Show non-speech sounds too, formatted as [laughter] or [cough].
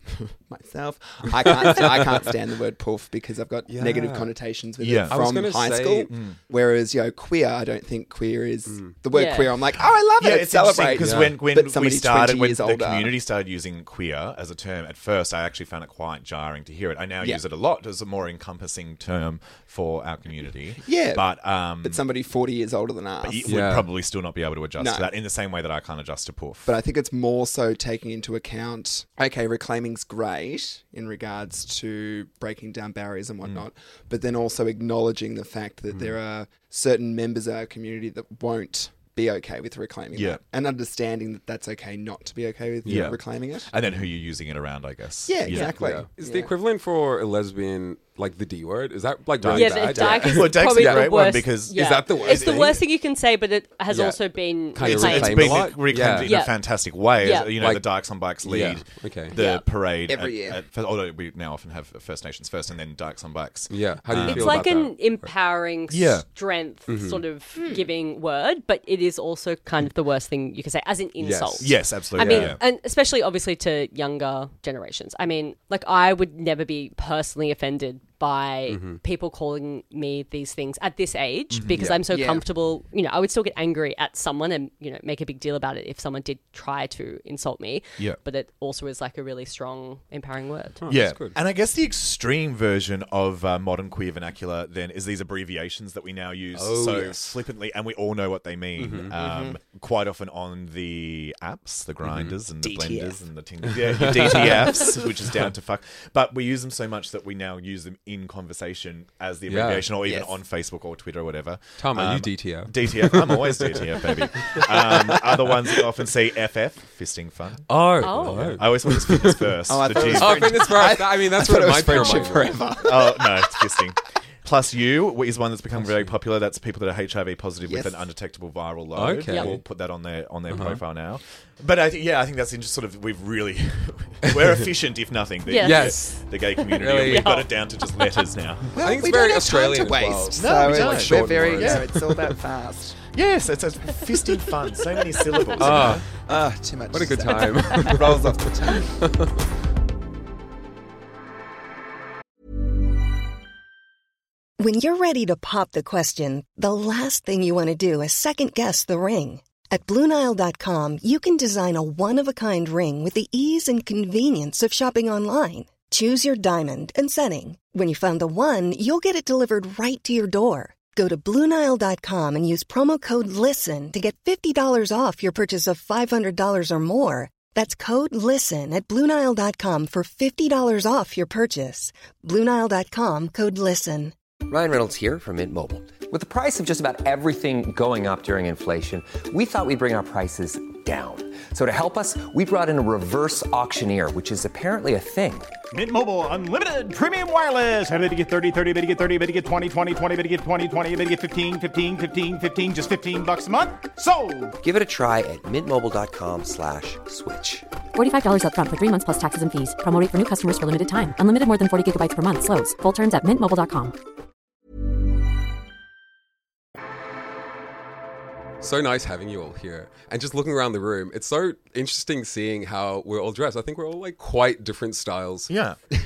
Mm. [laughs] myself, I can't, I can't stand the word poof because I've got negative connotations with Yeah. it I was mm. from gonna high say- school. Whereas, you know, queer, I don't think queer is the word Yeah. queer. I'm like, oh, I love Yeah, it. it's Celebrate. because Yeah. when, when But we somebody 20 started, when years the older- community started using queer as a term, at first I actually found it quite jarring to hear it. I now Yeah. use it a lot as a more encompassing term for our community. Yeah. but um, But somebody 40 years older than us. you Yeah. would probably still not be able to adjust No. to that in the same way that I can't adjust to poof. But I think it's more so taking into account, okay, reclaiming's great in regards to breaking down barriers and whatnot, but then also acknowledging the fact that there are certain members of our community that won't be okay with reclaiming Yeah. that and understanding that that's okay not to be okay with Yeah. reclaiming it. and then who you're using it around, I guess. Yeah, exactly. Is the equivalent for a lesbian like the D word? Is that like really Yeah, bad? but dyke is Well, dyke's a probably the great one worst. because- yeah. Is that the worst It's the thing? worst thing you can say, but it has Yeah. also been Kind of It's, it's Reclaimed been a lot? reclaimed Yeah. in Yeah. a fantastic way. Yeah. You know, Like- the Dykes on Bikes lead Yeah, okay. the Yeah. parade Every year. at- at- although we now often have First Nations first and then Dykes on Bikes. Yeah. How do you It's feel like about an that? Mm-hmm. Hmm. empowering Yeah. strength sort of giving word, but it is also kind of the worst thing you can say as an insult. Yes, I absolutely. mean, yeah. and especially obviously to younger generations. I mean, like I would never be personally offended by Mm-hmm. people calling me these things at this age because I'm so Yeah. comfortable. You know, I would still get angry at someone and you know make a big deal about it if someone did try to insult me. Yeah. but it also is like a really strong, empowering word. [laughs] Oh, yeah, and I guess the extreme version of uh, modern queer vernacular then is these abbreviations that we now use Oh, so yes. Mm-hmm. flippantly, and we all know what they mean. Um, Quite often on the apps, the grinders and the blenders [laughs] and the Tinder, yeah, your DTFs, which is down to fuck. But we use them so much that we now use them in conversation as the Yeah. abbreviation, or even Yes. on Facebook or Twitter or whatever. Um, Tom, are you DTF? DTF. I'm always DTF, [laughs] baby. Um, other ones that you often see FF, fisting fun. Oh, Oh. I always thought it was [laughs] fitness first. I the thought it was G- Oh, fitness for us. I mean, that's I thought what it it was might be. friendship reminded me of. forever. oh no, it's fisting. Plus you is one that's become very popular. That's people that are HIV positive Yes. with an undetectable viral load. Okay. Uh-huh. Yep. We'll put that on their on their profile now. But I think yeah, I think that's in just sort of we've really [laughs] [laughs] we're efficient if nothing. The, Yes. Yes. the gay community. Really? We've got it down to just letters [laughs] now. Well, think it's we very don't have Australian time to as well. waste. No, we so don't. it's- we're Short very, words. yeah, it's all that [laughs] fast. yes, it's a fisting fun. So many syllables. Oh, Ah, too much. what a good to say. time. Rolls off the tongue. When you're ready to pop the question, the last thing you want to do is second guess the ring. At Bluenile.com, you can design a one of a kind ring with the ease and convenience of shopping online. Choose your diamond and setting. When you find the one, you'll get it delivered right to your door. Go to Bluenile.com and use promo code LISTEN to get $50 off your purchase of $500 or more. That's code LISTEN at Bluenile.com for $50 off your purchase. Bluenile.com code LISTEN. Ryan Reynolds here from Mint Mobile. With the price of just about everything going up during inflation, we thought we'd bring our prices down. So to help us, we brought in a reverse auctioneer, which is apparently a thing. Mint Mobile unlimited premium wireless. Ready to get 30, 30, bit to get 30, bit to get 20, 20, 20, bit to get 20, 20, bit to get 15, 15, 15, 15 just 15 bucks a month. So, Give it a try at mintmobile.com slash switch. $45 upfront for three months plus taxes and fees. Promo rate for new customers for limited time. Unlimited more than 40 gigabytes per month. Slows. Full terms at mintmobile.com. so nice having you all here. And just looking around the room, it's so interesting seeing how we're all dressed. I think we're all like quite different styles. yeah.